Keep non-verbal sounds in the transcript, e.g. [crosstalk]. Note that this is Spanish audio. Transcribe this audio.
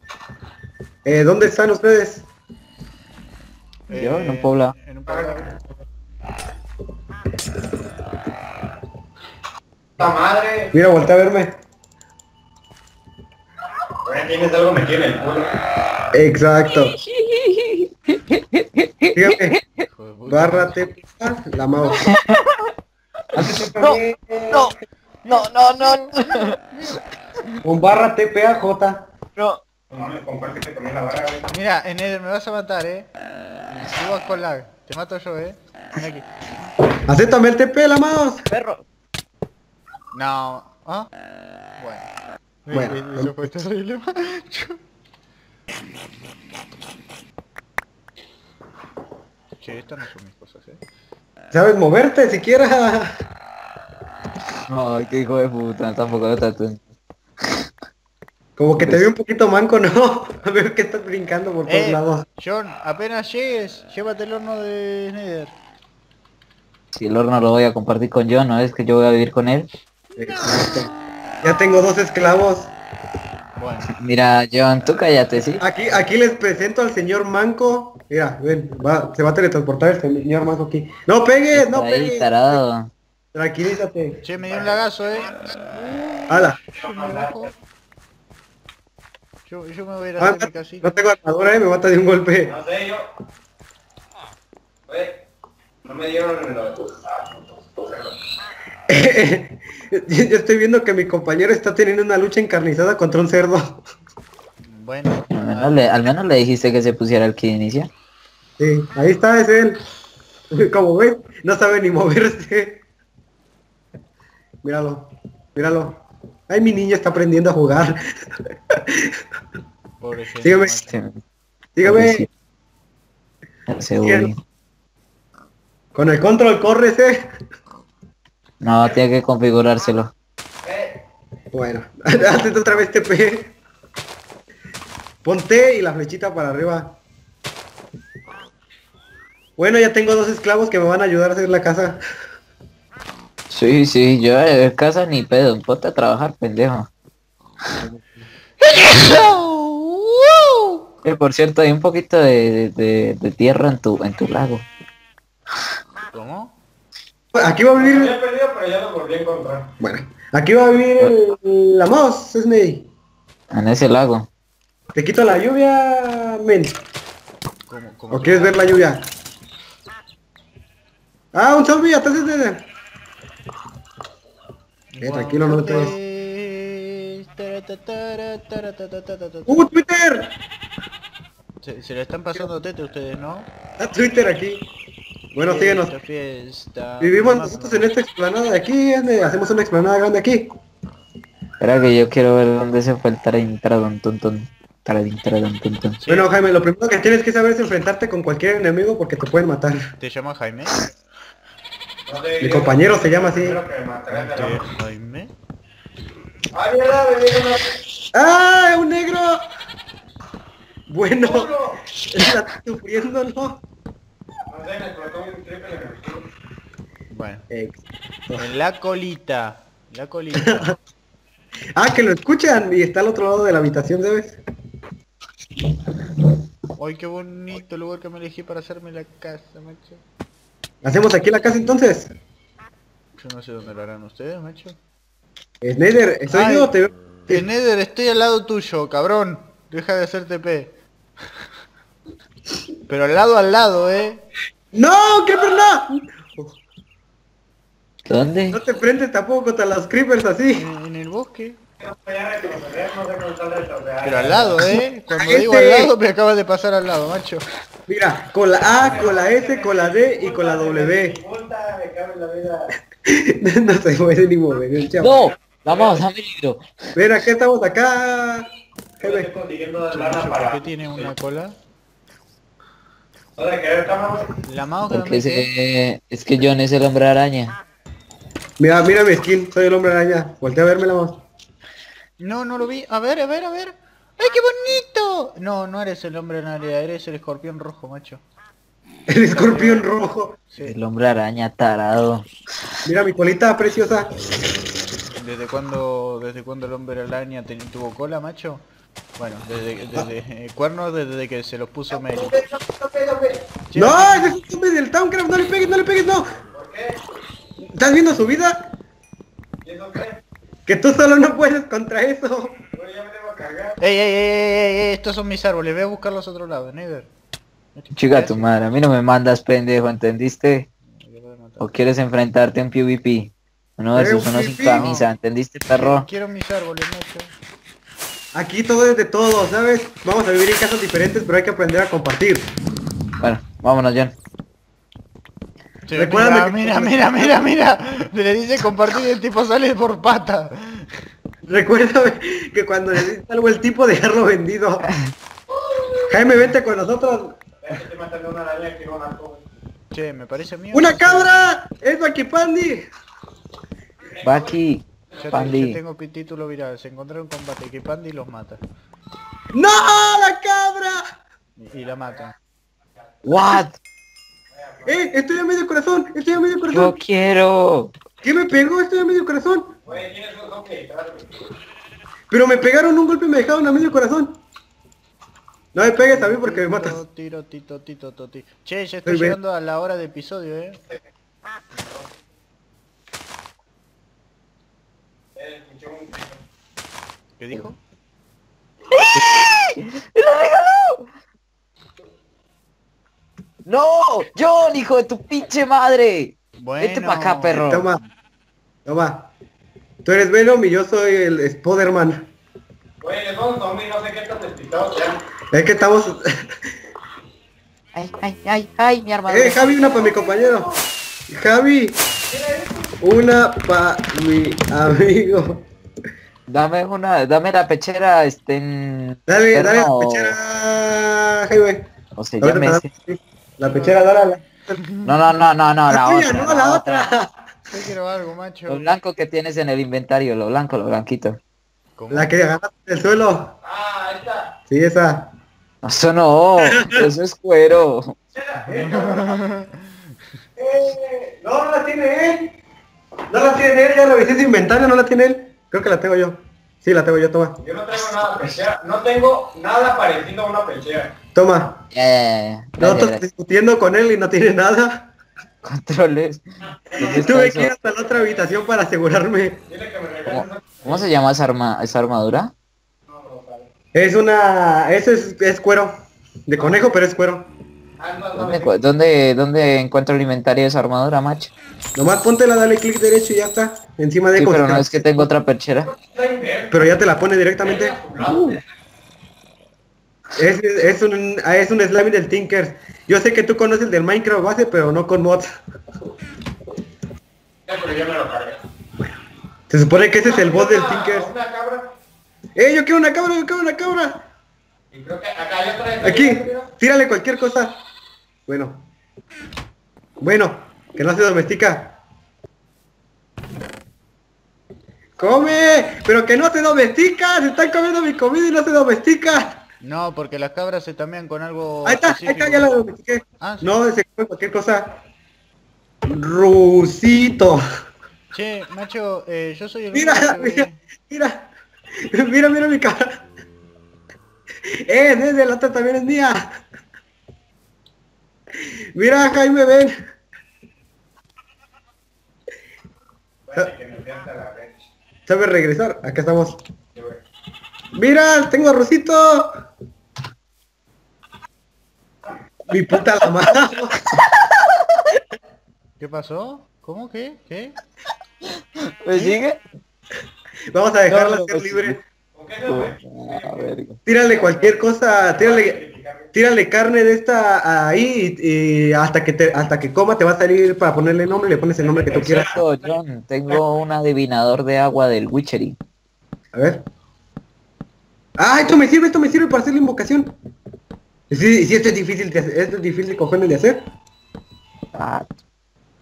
Eh, ¿dónde están ustedes? Yo, en un Eh, poblado. En un poblado. ¡Puta madre! Mira, voltea a verme. Ahora tienes algo metido en el culo. Exacto. [laughs] De puta. bárrate la mouse. No, no, no, no, no, Un barra TPAJ. no. No mames, compártete con la barra, güey. Mira, Sneder, me vas a matar, eh. Si vas con lag, te mato yo, eh. Ven aquí. Acéptame el TP, la mouse. Perro. No. ¿Ah? Bueno. Bueno. Eso fue terrible, macho. Che, estas no son mis cosas, eh. ¿Sabes moverte siquiera? Ay, qué hijo de puta, tampoco lo tatúen. Como que te vi un poquito manco, ¿no? [laughs] A ver que estás brincando por todos Eh, lados. John, apenas llegues, llévate el horno de Nether. Si el horno lo voy a compartir con John, ¿no es que yo voy a vivir con él? Exacto. Ya tengo dos esclavos. Bueno, Mira, John, tú cállate, ¿sí? Aquí, aquí les presento al señor Manco. Mira, ven, va, se va a teletransportar el señor Manco aquí. No pegues, no Ahí, pegues. tarado. Tranquilízate. che, me dio un lagazo, eh. Hala. Yo. Yo, me voy a ir a Ah, hacer mi casita. no tengo armadura, eh, me mata de un golpe. No sé, yo. Oye, no me dieron los... [laughs] yo, estoy viendo que mi compañero está teniendo una lucha encarnizada contra un cerdo. Bueno, Al menos, le, al menos le dijiste que se pusiera el que inicia. Sí, ahí está, es él. [laughs] Como ves, no sabe ni moverse. Míralo, míralo. Ay, mi niño está aprendiendo a jugar. Sígueme. pobrecito. Con el control corres, eh. No, tiene que configurárselo. Bueno, [laughs] hazte otra vez TP. Ponte y la flechita para arriba. Bueno, ya tengo dos esclavos que me van a ayudar a hacer la casa. Sí, sí, yo de casa ni pedo, ponte a trabajar, pendejo. Eh, por cierto, hay un poquito de, de- de tierra en tu, en tu lago. ¿Cómo? Aquí va a vivir... había perdido, pero ya lo volví a encontrar. Bueno, aquí va a vivir el- la mouse, Sney. En ese lago. Te quito la lluvia, men. ¿Cómo, cómo ¿O quieres ver la lluvia? Ah, un zombie, atrás de... Eh, tranquilo, no te te- ¡Uh, Twitter! Se, se le están pasando tete ustedes, ¿no? Está Twitter aquí. Bueno, síguenos. Fiesta, fiesta. Vivimos nosotros en esta explanada de aquí, hacemos una explanada grande aquí. Espera que yo quiero ver dónde se fue el 30 don tontón. Taradín, taradín. Sí. Bueno, Jaime, lo primero que tienes que saber es enfrentarte con cualquier enemigo porque te pueden matar. ¿Te llamas Jaime? Mi compañero se llama así. Espero que me matarán de la- ¿Te- Jaime? ¡Ah, un negro! Bueno, está sufriendo, Bueno. En la colita. La colita. [laughs] Ah, que lo escuchan y está al otro lado de la habitación, ¿sabes? Ay, qué bonito lugar que me elegí para hacerme la casa, macho. ¿Hacemos aquí la casa entonces? Yo no sé dónde lo harán ustedes, macho. Snyder, ¿soy Ay. yo te veo? Nether, estoy al lado tuyo, cabrón. Deja de hacer TP. Pero al lado al lado, eh. ¡No, Creeper, no! ¿Dónde? No te enfrentes tampoco contra los Creepers así. En, en el bosque. A Pero al lado, eh. Cuando Este- digo al lado, me acabas de pasar al lado, macho. Mira, con la A, con la S, con la D y con la W. [laughs] No se puede ni mover el chaval. ¡No! Vamos, libro. Ven, acá estamos acá. Estoy Jaime. consiguiendo Macho, lana ¿Por para... qué tiene una cola? ¿No querer cámara? La dónde quedó? se... es que John es el hombre araña. Mira, mira mi skin, soy el hombre araña. Voltea a verme la voz. No, no lo vi. A ver, a ver, a ver. ¡Ay, qué bonito! No, no eres el hombre en área, eres el escorpión rojo, macho. [laughs] El escorpión rojo. Sí. El hombre araña tarado. Mira mi colita preciosa. ¿Desde cuándo, desde cuándo el hombre araña tuvo cola, macho? Bueno, desde, desde eh, cuernos desde que se los puso Mary. Che, No, ese es un zombie del Towncraft, no le pegues, no le pegues, no. ¿Por qué? ¿Estás viendo su vida? ¿Y eso qué? Que tú solo no puedes contra eso. Bueno, ya me debo cargar. ¡Ey, ey, ey, ey, ey! Estos son mis árboles, ve a buscarlos a otro lado, Nether. Chica tu madre, a mí no me mandas pendejo, ¿entendiste? ¿O quieres enfrentarte a un PvP? Uno versus uno sin camisa, ¿entendiste perro? Quiero mis árboles, macho. Aquí todo es de todo, ¿sabes? Vamos a vivir en casas diferentes, pero hay que aprender a compartir. Bueno, vámonos John. Sí, Recuérdame mira, que- mira, mira, mira, mira. Le dice compartir y el tipo sale por pata. Recuérdame que cuando necesites algo el tipo dejarlo vendido. Jaime, vente con nosotros. Che, me parece mío. ¡Una cabra! ¡Es Bakipandi! Baki, Ya, te- Pandi. ya tengo título viral. Se encontraron un combate que Pandi los mata. ¡No! ¡La cabra! Y, y la matan. What? ¡Eh! Estoy a medio corazón, estoy a medio Yo corazón. quiero. ¿Qué me pegó? Estoy a medio corazón. Pero me pegaron un golpe y me dejaron a medio corazón. No me pegues a mí porque me matas. Tiro, tito, tito, toti. Che, ya estoy llegando a la hora de episodio, eh. ¿Qué dijo? ¡No! ¡John, hijo de tu pinche madre! Bueno. Vete pa' acá, perro. Toma. Toma. Tú eres Venom y yo soy el Spoderman. Oye, son zombies, no sé qué tan despistados sean. Es que estamos... Ay, ay, ay, ay, mi armadura. ¡Eh, Javi, una para mi compañero! Javi, una para mi amigo. Dame una, dame la pechera, este en... Dale, dale la pechera, Jaime. O se Ahorita llame te ese. damos- La pechera, dárala. No, no, no, no, no, La la tuya, otra, no, la otra. Yo quiero algo, macho. Lo blanco que tienes en el inventario, lo blanco, lo blanquito. ¿Cómo? La que agarraste del suelo. Ah, ahí está. Sí, esa. Eso no, eso es cuero. Eh, no, no la tiene él. No la tiene él, ya revisé su inventario, no la tiene él. Creo que la tengo yo. Sí, la tengo yo, toma. Yo no tengo nada pechera. No tengo nada parecido a una pechera. Toma. No, estás discutiendo con él y no tiene nada. Controles. ¿Dónde está Tuve que ir hasta la otra habitación para asegurarme. Dile que me ¿Cómo, regresen. cómo se llama esa arma, esa armadura? Es una... Eso es, es cuero. De conejo, pero es cuero. ¿Dónde, dónde, dónde encuentro el inventario de esa armadura, macho? Nomás póntela, dale clic derecho y ya está. Encima de Sí, pero no es que tengo otra perchera. Pero ya te la pone directamente. Es, es un ah, es un slime del Tinker. Yo sé que tú conoces el del Minecraft base, pero no con mods. Ya, pero yo me lo cargué. Se supone que ese es el boss del Tinker. ¡Eh, yo quiero una cabra, yo quiero una cabra! Y creo que acá hay otra de Aquí, tírale cualquier cosa. Bueno. Bueno, que no se domestica. ¡Come! ¡Pero que no se domestica! ¡Se están comiendo mi comida y no se domestica! No, porque las cabras se también con algo Ahí está, ahí está, ya la domestiqué. Ah, sí. No, se come cualquier cosa. Rusito. Che, macho, eh, yo soy el Mira, mira, mira. Mira, mira mi cara. Eh, desde la otra también es mía. Mira, Jaime, ven. que me piensa la red. ¿Sabe regresar? Acá estamos. Mira, tengo a Rosito. Mi puta la mano. ¿Qué pasó? ¿Cómo? ¿Qué? ¿Qué? ¿Me sigue? Vamos a dejarla No, no, ser pues, libre. ¿Con qué se fue? A ver. Tírale cualquier cosa, tírale, tírale carne de esta ahí y, y hasta que te, hasta que coma te va a salir para ponerle nombre, le pones el nombre que tú quieras. John, tengo un adivinador de agua del Witchery. A ver. Ah, esto me sirve, esto me sirve para hacer la invocación. Sí, sí, esto es difícil de hacer, esto es difícil cojones de hacer. Ah,